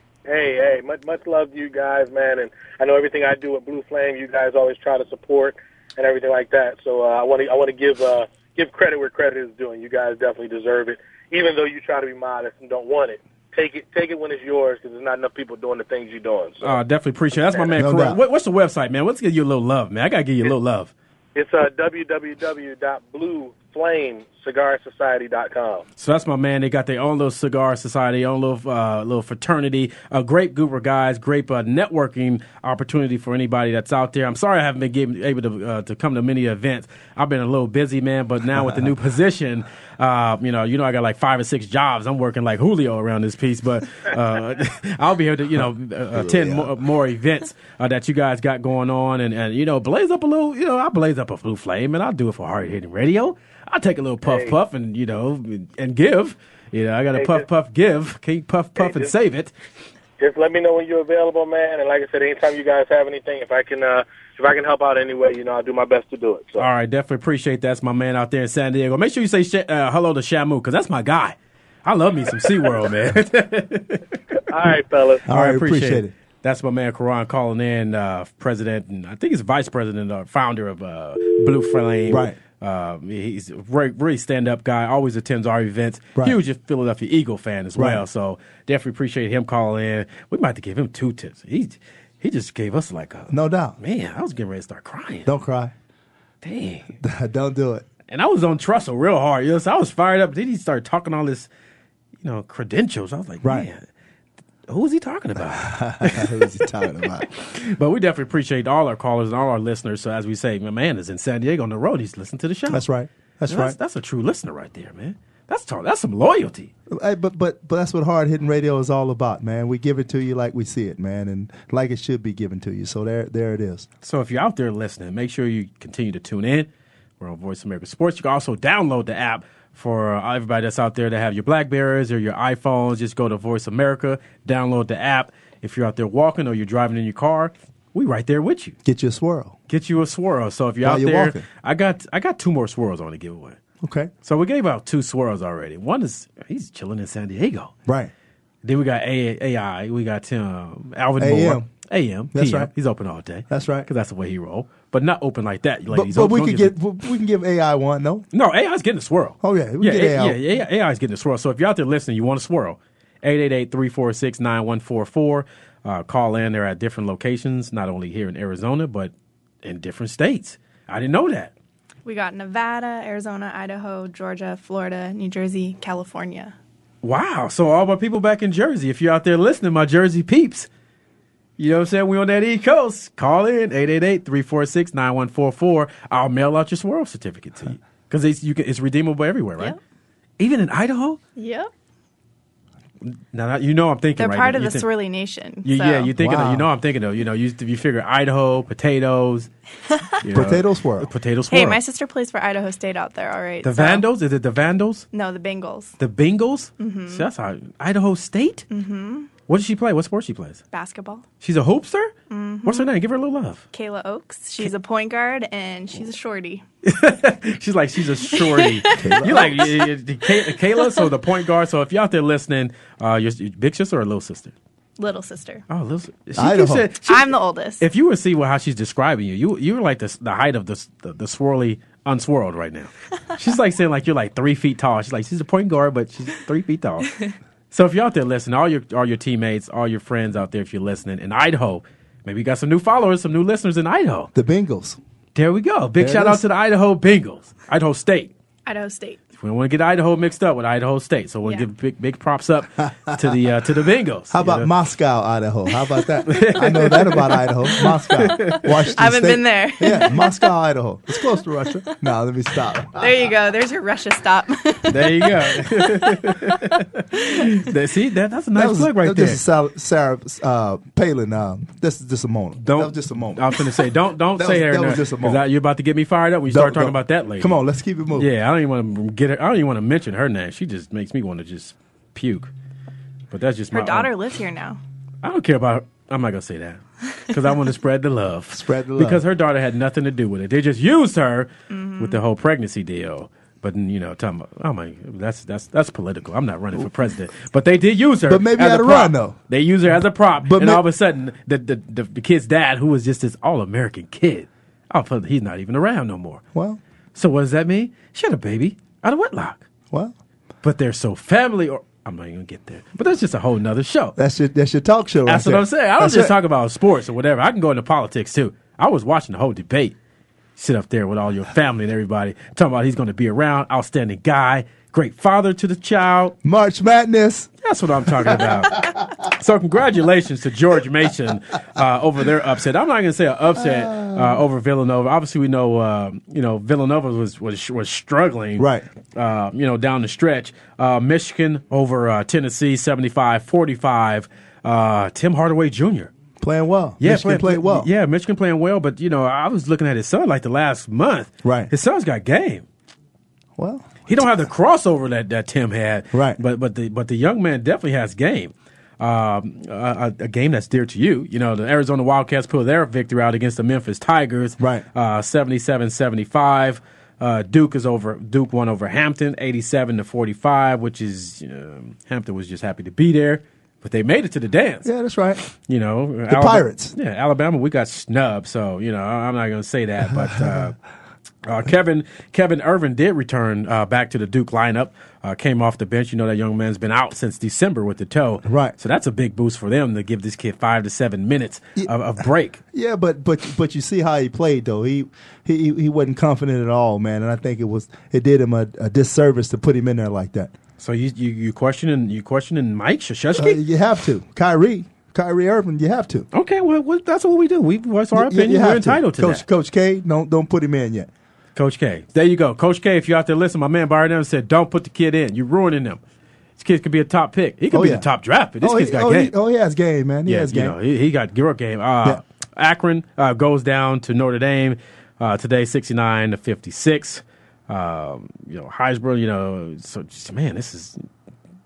Hey, hey, much, much love to you guys, man. And I know everything I do at Blue Flame, you guys always try to support and everything like that. So uh, I want to, I want to give, uh, give credit where credit is due. And you guys definitely deserve it, even though you try to be modest and don't want it. Take it, take it when it's yours, because there's not enough people doing the things you're doing. So Uh, definitely appreciate it. That's my man. No Correct. doubt. What, what's the website, man? Let's give you a little love, man. I got to give you a little love. it's uh, www.blueflamecigarsociety.com. So that's my man. They got their own little cigar society, own little uh, little fraternity. A great group of guys, great uh, networking opportunity for anybody that's out there. I'm sorry I haven't been given, able to uh, to come to many events. I've been a little busy, man. But now with the new position, uh, you know, you know, I got like five or six jobs. I'm working like Julio around this piece, but uh, I'll be able to, you know, uh, attend more, more events uh, that you guys got going on, and, and you know, blaze up a little. You know, I blaze up a blue flame, and I'll do it for hard hitting radio. I take a little puff Hey. puff and you know and- and give. You know, I got to Hey, puff just- puff give. Can't puff puff and just- save it. Just let me know when you're available, man. And like I said, anytime you guys have anything, if I can, uh, if I can help out any way, you know, I'll do my best to do it. So. All right, definitely appreciate that's my man out there in San Diego. Make sure you say sh- uh, hello to Shamu because that's my guy. I love me some SeaWorld, man. All right, fellas. All right, appreciate it. That's my man Karan calling in, uh, president, and I think he's vice president or founder of uh, Blue Flame. Right. Uh, he's a re- really stand up guy, always attends our events. Right. Huge Philadelphia Eagle fan as well. Right. So definitely appreciate him calling in. We might have to give him two tips. He, he just gave us like a. No doubt. Man, I was getting ready to start crying. Don't cry. Dang. Don't do it. And I was on Trussell real hard. You know, so I was fired up. Then he started talking all this, you know, credentials. I was like, Right. man, who is he talking about? Who is he talking about? but we definitely appreciate all our callers and all our listeners. So as we say, my man is in San Diego on the road. He's listening to the show. That's right. That's You know, right. That's, a true listener right there, man. That's talk, That's some loyalty. Hey, but but but that's what hard hitting radio is all about, man. We give it to you like we see it, man, and like it should be given to you. So there there it is. So if you're out there listening, make sure you continue to tune in. We're on Voice America Sports. You can also download the app for uh, everybody that's out there that have your Blackberries or your iPhones. Just go to Voice America, download the app. If you're out there walking or you're driving in your car, we right there with you. Get your swirl. Get you a swirl. So if you're While out you're there, walking. I got I got two more swirls on the giveaway. Okay. So we gave out two swirls already. One is he's chilling in San Diego. Right. Then we got A- AI. We got um, Alvin AM. Moore. AM. That's PM. right. He's open all day. That's right. Because that's the way he roll. But not open like that. Like But, he's but open- we don't could give- get we can give AI one, no? No, AI's getting a swirl. Oh yeah, we Yeah, can get AI. yeah, yeah, AI is getting a swirl. So if you're out there listening, you want a swirl. 888-346-9144. Uh, call in. They're at different locations, not only here in Arizona, but in different states. I didn't know that. We got Nevada, Arizona, Idaho, Georgia, Florida, New Jersey, California. Wow. So all my people back in Jersey, if you're out there listening, my Jersey peeps, you know what I'm saying? We on that East Coast. Call in 888-346-9144. I'll mail out your swirl certificate to you. Because it's, you can, it's redeemable everywhere, right? Even in Idaho? Yep. Now, that- you know I'm thinking They're right part now. of You the think- Swirly Nation. You, so. Yeah, you thinking of, you know I'm thinking of. You know, you, you figure Idaho, potatoes. you know, Potato swirl. Potato swirl. Hey, my sister plays for Idaho State out there. All right. the so- Vandals? Is it the Vandals? No, the Bengals. The Bengals? Mhm. So that's how, Idaho State? Mm-hmm. What does she play? What sport she plays? Basketball. She's a hoopster? Mhm. What's her name? Give her a little love. Kayla Oaks. She's a point guard and she's a shorty. She's like, she's a shorty. you like you- you- you- Kay- Kayla, so the point guard. So if you're out there listening, uh, your, your big sister or little sister? Little sister. Oh, little sister. She Idaho. keeps saying- she- I'm the oldest. if you would see what, how she's describing you, you you were like the, s- the height of the, s- the the swirly unswirled right now. She's like saying like you're like three feet tall. She's like she's a point guard, but she's three feet tall. so if you're out there listening, all your all your teammates, all your friends out there, if you're listening in Idaho, maybe you got some new followers, some new listeners in Idaho. The Bengals. There we go. Big There it shout out is. to the Idaho Bengals, Idaho State. Idaho State. We don't want to get Idaho mixed up with Idaho State, so we'll Yeah. give big big props up to the uh, to the Bengals. How about Moscow, Idaho? How about that? I know that about Idaho. Moscow, Washington I haven't State. been there. Yeah, Moscow, Idaho. It's close to Russia. No, let me stop. There you go. There's your Russia stop. There you go. That- See, that, that's a nice that was, plug right that there. was just a Sarah, Sarah uh, Palin. Uh, this is just a moment. Don't, that was just a moment. I'm finna say, don't don't That say was- her that now, was just a 'cause moment. I- you're about to get me fired up when you Don't- start talking don't. about that lady. Come on, let's keep it moving. Yeah, I don't even want to get her. I don't even want to mention her name. She just makes me want to just puke. But that's just Her my daughter lives here now. I don't care about. I'm not gonna say that because I want to spread the love. Spread the love. Mm-hmm. because her daughter had nothing to do with it. They just used her with the whole pregnancy deal. But you know, talking about, oh my, that's that's that's political. I'm not running for president. But they did use her. But maybe as out a of prop. run, though. They use her as a prop. But and ma- all of a sudden, the the, the the kid's dad, who was just this all American kid, all of a- he's not even around no more. Well, so what does that mean? She had a baby out of wedlock. Well, but they're so family. Or I'm not even gonna get there. But that's just a whole nother show. That's your that's your talk show. That's right what there. I'm saying. I don't That's just right. talk about sports or whatever. I can go into politics too. I was watching the whole debate. Sit up there with all your family and everybody talking about he's going to be around, outstanding guy, great father to the child. March Madness. That's what I'm talking about. so congratulations to George Mason uh, over their upset. I'm not going to say an upset uh, over Villanova. Obviously, we know uh, you know Villanova was was was struggling right. Uh, you know down the stretch. Uh, Michigan over uh, Tennessee, 75-45. Uh, Tim Hardaway Jr. Playing well. Yeah, Michigan played well. Yeah, Michigan playing well, but you know, I was looking at his son like the last month. Right, his son's got game. Well, he don't have the crossover that, that Tim had. Right, but but the but the young man definitely has game. Um, a, a a game that's dear to you. You know, the Arizona Wildcats pulled their victory out against the Memphis Tigers. Right, uh, 77-75. Uh, Duke is over. Duke won over Hampton, eighty-seven to forty-five, which is um, Hampton was just happy to be there, but they made it to the dance. Yeah, that's right. You know, the Pirates. Yeah, Alabama, we got snubbed, so you know I- I'm not going to say that. But uh, uh, Kevin Kevin Irvin did return uh, back to the Duke lineup. Uh, came off the bench. You know that young man's been out since December with the toe. Right. So that's a big boost for them to give this kid five to seven minutes of, of break. Yeah, but but but you see how he played though. He he he wasn't confident at all, man. And I think it was it did him a, a disservice to put him in there like that. So you you, you questioning you questioning Mike Uh, Krzyzewski? you have to, Kyrie, Kyrie Irving. You have to. okay, well, well that's what we do. We voice our You- you opinion. We're have entitled to, Coach, that. Coach K, don't don't put him in yet. Coach K. There you go. Coach K, if you're out there listening, my man Byron Evans said, don't put the kid in. You're ruining them. This kid could be a top pick. He could be yeah. the top draft pick. This oh, kid's he, got oh, game. He, oh, he has game, man. He yeah, has you game. know, he, he got girl game. Uh, Akron uh, goes down to Notre Dame uh, today, 69 to 56. Um, you know, Heisbrough, you know, so just, man, this is